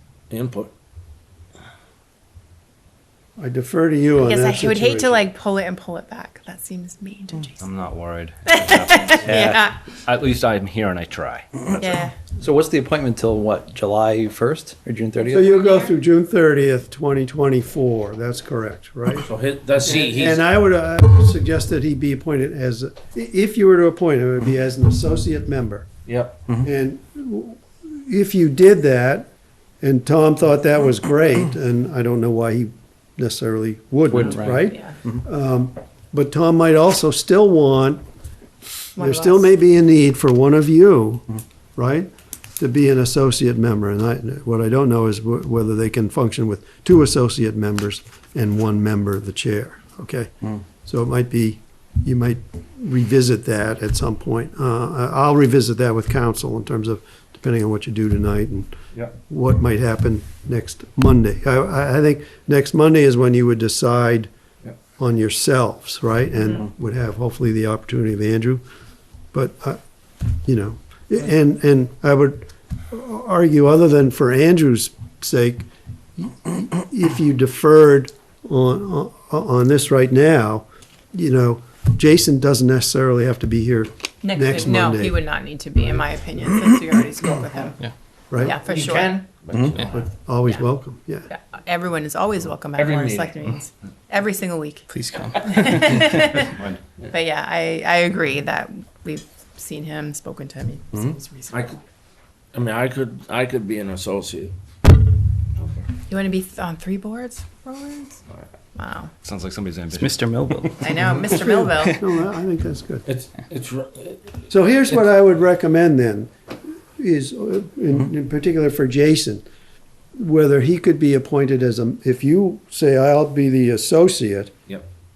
input. I defer to you on that Because I would hate to Oh, situation. like pull it and pull it back. That seems mean to Jason. I'm not worried. Yeah, At least I'm here and I try. yeah. So what's the appointment till what, July first or June So thirtieth? you'll go through June thirtieth, twenty twenty-four, that's correct, right? So his, that's he, he's, And I would uh, suggest that he be appointed as, a- i- if you were to appoint him, it would be as an associate member. yep. And w- if you did that, and Tom thought that was great, and I don't know why he necessarily wouldn't, Wouldn't, right. right? Um, But Tom might also still want, One there of still us. may be a need for one of you, right? To be an associate member, and I, what I don't know is wh- whether they can function with two associate members and one member, the chair, okay? So it might be, you might revisit that at some point. Uh, I- I'll revisit that with council in terms of, depending on what you do tonight and Yep. what might happen next Monday. I- I, I think next Monday is when you would decide Yep. on yourselves, right? And would have hopefully the opportunity of Andrew. But, uh, you know, and, and I would argue, other than for Andrew's sake, if you deferred on, on- on this right now, you know, Jason doesn't necessarily have to be here Next, next week. no, Monday. he would not need to be, in my opinion, since we already spoke with him. right? Yeah, for You sure. can, Always Yeah. welcome, yeah. Yeah, Everyone is always welcome at Every Board of meeting. Selectmen meetings, every single week. Please come. But yeah, I, I agree that we've seen him, spoken to him. Hmm? He seems I reasonable. could, I mean, I could, I could be an associate. You want to be th- on three boards, Rollins? Wow, Sounds like somebody's ambitious. Mr. Millville. I know, Mr. Millville. No, I I think that's good. It's, it's, r- So here's what I would recommend then, is uh, Mm-hmm. in, in particular for Jason, whether he could be appointed as a, if you say I'll be the associate, yep.